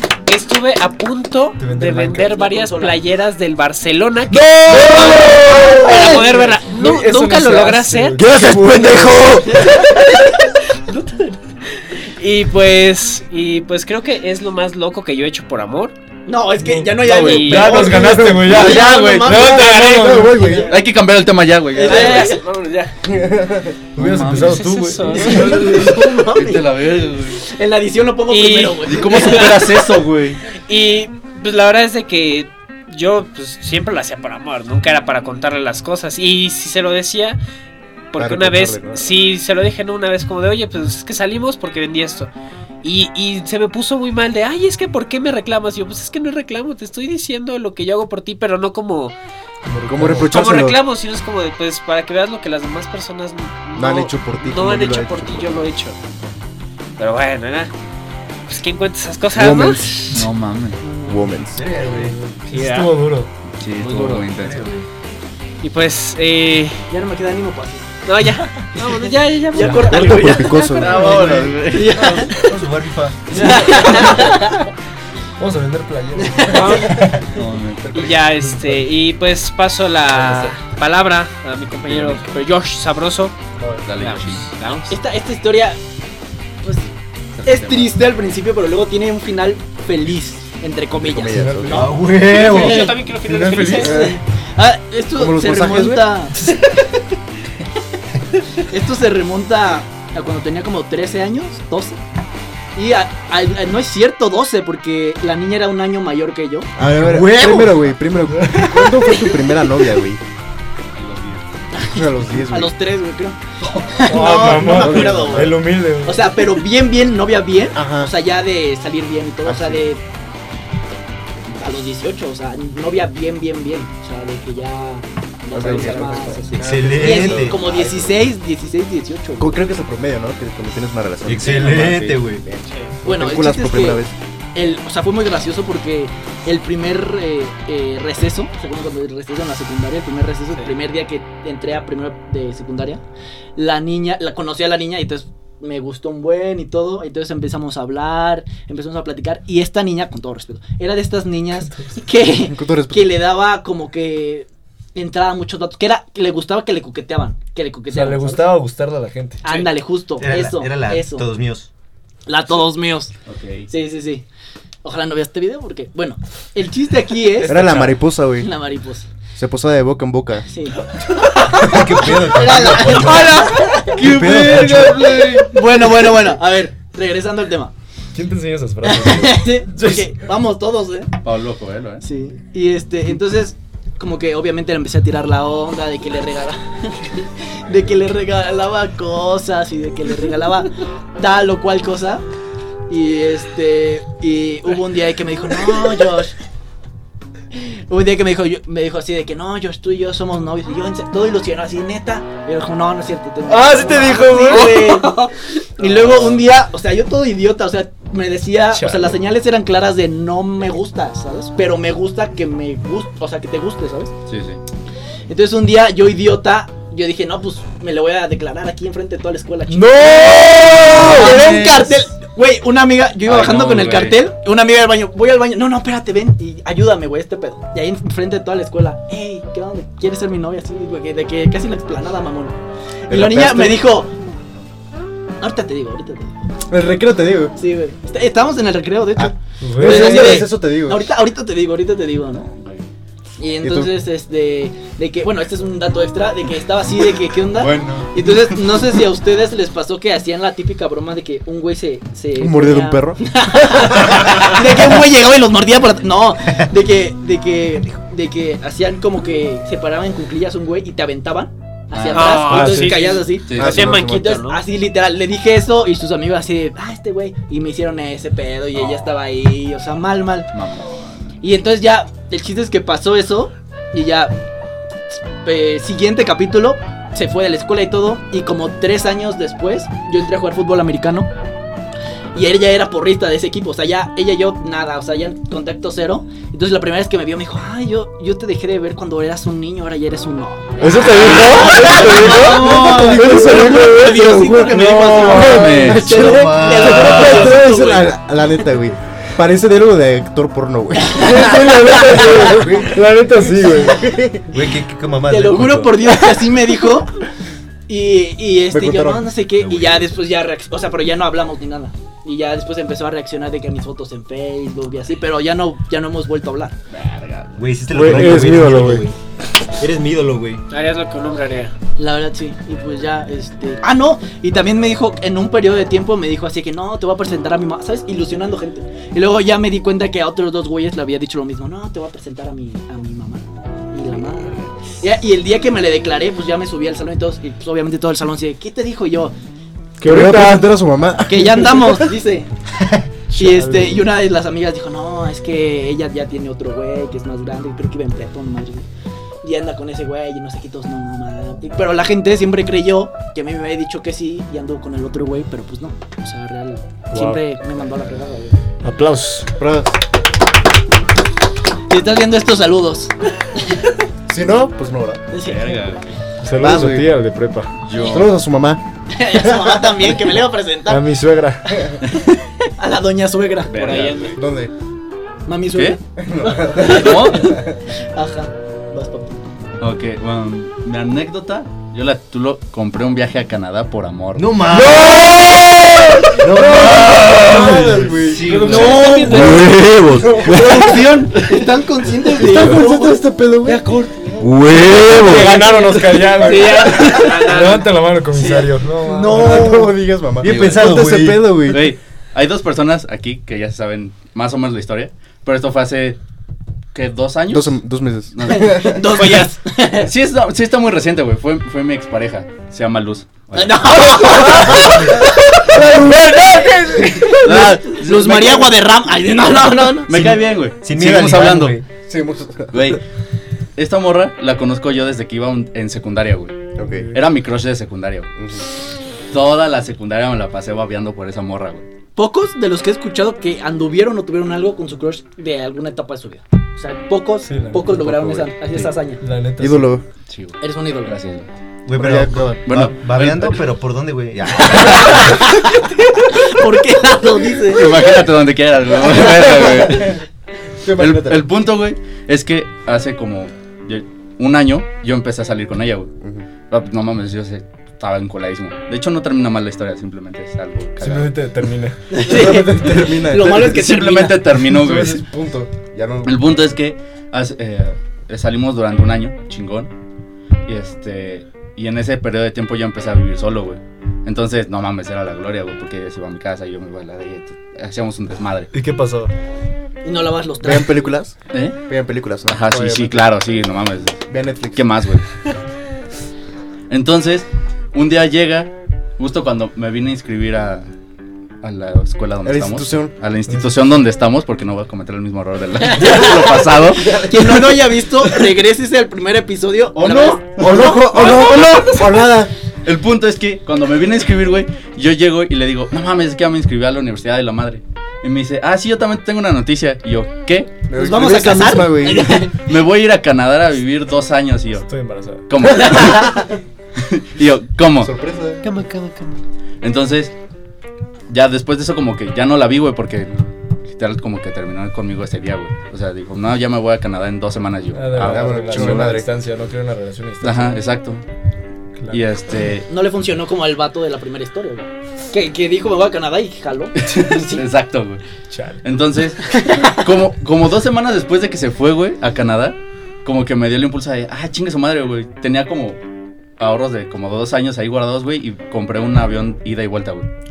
Estuve a punto De de vender varias playeras del Barcelona que- ¡No! para poder verla. Nunca no lo logré hace, hacer. güey. ¿Qué haces, pendejo? Y pues, y pues creo que es lo más loco que yo he hecho por amor. No, es que ya no hay No, algo. Ya nos ganaste, güey. Ya, ya, güey. no te gané. Hay que cambiar el tema ya, güey. Ya, ya, vámonos ya. Hubieras empezado tú, güey. En la edición lo pongo Y- primero, güey. ¿Y cómo superas eso, güey? Y pues la verdad es de que yo pues siempre lo hacía por amor, nunca era para contarle las cosas. Y si se lo decía, porque una vez, sí, se lo dije ¿no? una vez como de, oye, pues es que salimos porque vendí esto. Y, y se me puso muy mal de, ay, es que ¿por qué me reclamas? Y yo, pues es que no reclamo, te estoy diciendo lo que yo hago por ti, pero no como, Como como reclamo, sino es como de, pues para que veas lo que las demás personas no, No han hecho por ti, No han yo lo hecho he por ti, yo lo he hecho. Pero bueno, ¿verdad? Pues quién cuenta esas cosas, ¿no? Womans. No mames. Womans. Sí, Estuvo duro. Sí, Muy estuvo duro. muy intenso. Y pues, eh, Ya no me queda ánimo para no, ya, vámonos, ya, ya, ya, Ya corta, güey. por picoso. Ah, vámonos, güey. Vamos a jugar FIFA. Vamos a vender playeras. No. Y ya, este, y pues paso la palabra a mi compañero Josh Sabroso. Dale, Vamos. Esta, esta historia pues, es triste al principio, pero luego tiene un final feliz, entre comillas. ¡Ah, huevo! Yo también quiero finales felices. Ah, esto se remonta. esto se remonta a cuando tenía como 13 años, 12. Y a- a- a- no es cierto 12, porque la niña era un año mayor que yo. A ver, a ver, ¡Huevo! primero, güey, primero. ¿Cuándo fue tu primera novia, güey? A los 10, A güey. los 3, güey, creo. No, no me acuerdo, güey. El humilde, güey. O sea, pero bien, bien, novia bien. Ajá. O sea, ya de salir bien y todo. Ah, o sea, sí. de. A los 18, o sea, novia bien, bien, bien. O sea, de que ya. Excelente. Diez- como 16, 16, 18. güey. Co- Creo que es el promedio, ¿no? Que cuando tienes una relación. Excelente, güey. Bueno, el por es primera que vez. el, o sea, fue muy gracioso porque el primer eh, eh, receso, o sea, como cuando el receso en la secundaria, el primer receso, el primer día que entré a primero de secundaria, la niña, la conocí a la niña y entonces me gustó un buen y todo, entonces empezamos a hablar, empezamos a platicar y esta niña, con todo respeto, era de estas niñas que, que le daba como que entraba muchos datos. Que era, le gustaba que le coqueteaban. Que le O sea, coqueteaban. le ¿sabes? gustaba gustarle a la gente. Ándale, justo. Era eso. la, era la eso. todos míos. La todos míos. Ok. Sí, sí, sí. Ojalá no veas este video porque, bueno, el chiste aquí es Era la mariposa, güey. la mariposa. Se posó de boca en boca. Sí. ¿Qué pedo? Era la- ¿Qué pedo, Bueno, bueno, bueno. A ver, regresando al tema. ¿Quién te enseña esas frases? Sí, porque vamos todos, ¿eh? Pablo Coelho, ¿eh? Sí. Y este, entonces, como que obviamente le empecé a tirar la onda de que le regalaba. de que le regalaba cosas y de que le regalaba tal o cual cosa. Y este. Y hubo un día que me dijo, no, Josh. Hubo un día que me dijo, yo- me dijo así de que no, Josh, tú y yo somos novios. Y yo todo ilusionado así, neta. Y yo dijo, no, no es cierto. tengo- Ah, sí te dijo, güey. Y luego un día, o sea, yo todo idiota, o sea, me decía, o sea, las señales eran claras de no me gusta, ¿sabes? Pero me gusta que me guste, o sea, que te guste, ¿sabes? Sí, sí. Entonces un día, yo idiota, yo dije, no, pues me lo voy a declarar aquí enfrente de toda la escuela. ¡No! Era un cartel. Güey, una amiga, yo iba Ay, bajando no, con el güey. cartel, una amiga del baño, voy al baño, no, no, espérate, ven y ayúdame, güey, este pedo. Y ahí enfrente de toda la escuela, hey, ¿qué onda? ¿Quieres ser mi novia? Así, güey, de que casi la explanada, mamón. Y ¿El la niña me dijo, ahorita te digo, ahorita te digo. El recreo te digo. Sí, güey. Está- Estábamos en el recreo, de hecho. Ah, Güey, Pues, eso te digo. Ahorita, ahorita te digo, ahorita te digo, ¿no? Y entonces, este, de que, bueno, este es un dato extra, de que estaba así, de que, ¿qué onda? Bueno. Y entonces, no sé si a ustedes les pasó que hacían la típica broma de que un güey se... se ¿Un mordido de un perro? de que un güey llegaba y los mordía por No, de que, de que, de que hacían como que se paraban en cuclillas un güey y te aventaban hacia Ah, atrás, y entonces sí, caías así. Sí, Ah, sí, manquito, Entonces, ¿no? así literal, le dije eso y sus amigos así de, ah, este güey. Y me hicieron ese pedo y ella estaba ahí, o sea, mal, mal. Mamón. Y entonces ya, el chiste es que pasó eso y ya, eh, siguiente capítulo, se fue de la escuela y todo. Y como tres años después, yo entré a jugar fútbol americano. Y ella era porrista de ese equipo, o sea, ya ella y yo nada, o sea, ya contacto cero. Entonces la primera vez que me vio me dijo, ay, yo, yo te dejé de ver cuando eras un niño, ahora ya eres un hombre. ¿Eso te dijo? ¿Eso te dijo? Dijo mames. Te la neta, güey. Parece de algo de actor porno, güey. La neta sí, güey. Güey, ¿qué, qué, mamá? Te lo juro por Dios que así me dijo. Y, y este, yo no, sé qué. Y ya después ya reaccionó. O sea, pero ya no hablamos ni nada. Y ya después empezó a reaccionar de que mis fotos en Facebook y así. Pero ya no, ya no hemos vuelto a hablar. Güey, sí te lo Güey, eres mi ídolo, güey. Eres mi ídolo, güey. Harías lo que un hombre haría. La verdad sí. Y pues ya, este. Ah, no. Y también me dijo, en un periodo de tiempo, me dijo así que no, te voy a presentar a mi mamá. ¿Sabes? Ilusionando gente. Y luego ya me di cuenta que a otros dos güeyes le había dicho lo mismo. No, te voy a presentar a mi, a mi mamá. Y la madre. Y, y el día que me le declaré, pues ya me subí al salón y todos. Y pues obviamente todo el salón dice, ¿qué te dijo Y yo? Que voy a presentar a su mamá. Que ya andamos, dice. Y este, y una de las amigas dijo, no, es que ella ya tiene otro güey que es más grande, creo que iba en no madre. Y anda con ese güey y no sé qué todos, no, no, Pero la gente siempre creyó que a mí me había dicho que sí y ando con el otro güey, pero pues no. O sea, real, siempre me mandó a la fregada, güey. Aplausos. Pero, Si estás viendo estos saludos. Si no, pues no, ¿verdad? Verga. Saludos a ti, al de prepa. Yo. Saludos a su mamá. y a su mamá también, que me le iba a A presentar. mi suegra. A la doña suegra. Por ahí anda. ¿Dónde? Mami suegra. ¿Cómo? Ajá. Vas, papi. Ok, bueno, mi anécdota, yo la tulo, compré un viaje a Canadá por amor. No mames. No, mames, güey. Sí, No, huevos. Producción. ¿Están conscientes de ¿Estás eso? consciente de este pedo, güey? Que ganaron Oscar ya, güey. Levanten la mano, comisario. No, No, no digas mamá. Bien pensado, ese pedo, güey. Güey, hay dos personas aquí que ya saben más o menos la historia, pero esto fue hace, ¿qué? ¿Dos años? Dos, dos meses. No, Dos días. sí, está, sí está muy reciente, güey, fue, fue mi expareja, se llama Luz. Oye. No. Luz María Guaderrama. Ay, no, no, no. no. Me Sin- cae bien, güey. Sin miedo Seguimos hablando. güey. Sí, muchos. Güey, esta morra la conozco yo desde que iba un- en secundaria, güey. Ok. Era mi crush de secundaria, güey. Toda la secundaria me la pasé babeando por esa morra, güey. Pocos de los que he escuchado que anduvieron o tuvieron algo con su crush de alguna etapa de su vida. O sea, pocos, Sí, pocos lograron poco, esa, güey. esa hazaña. La neta. Ídolo. Sí, güey. Eres un ídolo. Gracias, güey. Güey, Pero pero. Bueno, va- babeando, pero ¿por dónde, güey? Ya. ¿Por qué lado dice? Imagínate donde quieras, güey. Sí, El, el punto, güey, es que hace como un año yo empecé a salir con ella, güey. Pues, No mames, yo sé, estaba encoladísimo. De hecho, no termina mal la historia, simplemente es algo cagado. Simplemente termina. Simplemente termina. Lo malo es que Simplemente terminó, güey. Punto. Ya no. El punto es que eh, salimos durante un año, chingón. Y este. Y en ese periodo de tiempo yo empecé a vivir solo, güey. Entonces, no mames, era la gloria, güey, porque se iba a mi casa y yo me iba a la de ella. Hacíamos un desmadre. ¿Y qué pasó? Y no lavas los Vean trastes. películas. ¿Eh? Vean películas. ¿no? Ajá, sí, sí, claro, sí, no mames. Vean Netflix. ¿Qué más, güey? Entonces, un día llega, justo cuando me vine a inscribir a, a la escuela donde A la estamos. institución. A la institución donde estamos, porque no voy a cometer el mismo error del, lo pasado. Quien no lo haya visto, regrésese al primer episodio. ¿O no? vez- O no, o no, o no, o nada. El punto es que cuando me vine a inscribir, güey, yo llego y le digo, no mames, es que ya me inscribí a la Universidad de la Madre. Y me dice, ah, sí, yo también tengo una noticia. Y yo, ¿qué? Nos vamos a casar. misma. Me voy a ir a Canadá a vivir dos años. Y yo, Estoy embarazada. ¿cómo? y yo, ¿cómo? Sorpresa. Cama, cama, cama. Entonces, ya después de eso como que ya no la vi, güey, porque literal como que terminó conmigo ese día, güey. O sea, dijo, no, ya me voy a Canadá en dos semanas. Yo, Ah, de ah, la bueno, relación a madre. distancia, no quiero una relación a distancia. ajá, exacto. Claro. Y este, No le funcionó como al vato de la primera historia, güey. Que, que dijo me voy a Canadá y jaló. Sí. exacto, güey. Chale. Entonces, como, como dos semanas después de que se fue, güey, a Canadá, como que me dio el impulso de, ah, chingue su madre, güey. Tenía como ahorros de como dos años ahí guardados, güey, y compré un avión ida y vuelta, güey.